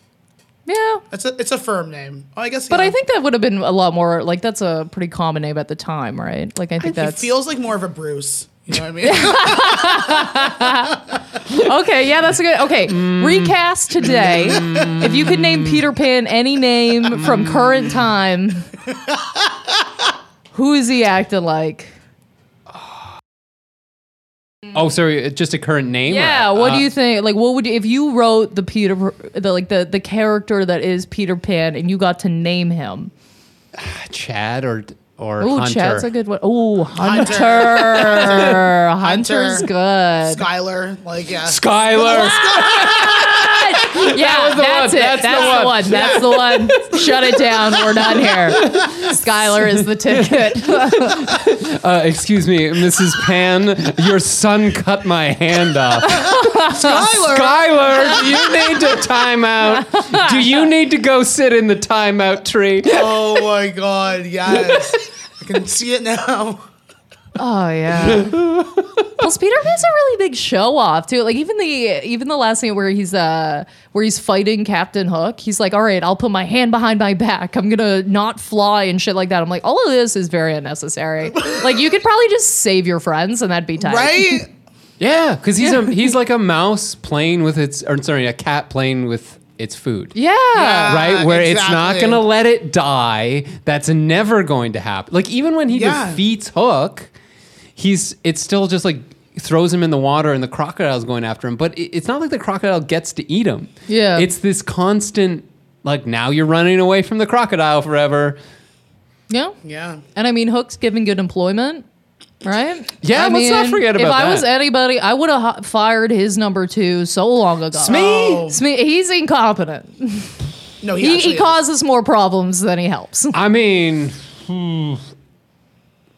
yeah. That's a, it's a firm name. Oh, I guess. But yeah. I think that would have been a lot more like that's a pretty common name at the time, right? Like I think it that's feels like more of a Bruce. You know what I mean? okay. Yeah, that's a good okay. Recast today. if you could name Peter Pan any name from current time, who is he acting like? Oh, sorry, it's just a current name. Yeah. or- What uh, do you think? Like, what would you, if you wrote the Peter, the like the the character that is Peter Pan, and you got to name him? Chad or or Oh, Hunter? Chad's a good one. Oh, Hunter. Hunter. Hunter's good. Skylar. Like, yeah. Skylar. Yeah, that's one. it. That's, That's the the one. That's the one. Shut it down. We're done here. Skylar is the ticket. Uh, excuse me, Mrs. Pan, your son cut my hand off. Skylar, Skylar, do you need to time out? Do you need to go sit in the timeout tree? Oh my god, yes. I can see it now. Oh yeah. Plus, Peter Pan's a really big show off too. Like even the even the last scene where he's uh where he's fighting Captain Hook, he's like, "All right, I'll put my hand behind my back. I'm gonna not fly and shit like that." I'm like, all of this is very unnecessary. like you could probably just save your friends and that'd be tight. right? Yeah, because he's a he's like a mouse playing with its or sorry, a cat playing with its food. Yeah. Yeah. Right? Where it's not exactly. gonna let it die. That's never going to happen. Like even when he Yeah. defeats Hook, he's it's still just like throws him in the water and the crocodile's going after him. But it, it's not like the crocodile gets to eat him. Yeah. It's this constant like now you're running away from the crocodile forever. Yeah. Yeah. And I mean, Hook's given good employment, right? Yeah, I let's not forget If about I that. was anybody, I would have fired his number two so long ago. Smee! Oh. Smee, he's incompetent. No, he, He, actually he causes more problems than he helps. I mean, hmm.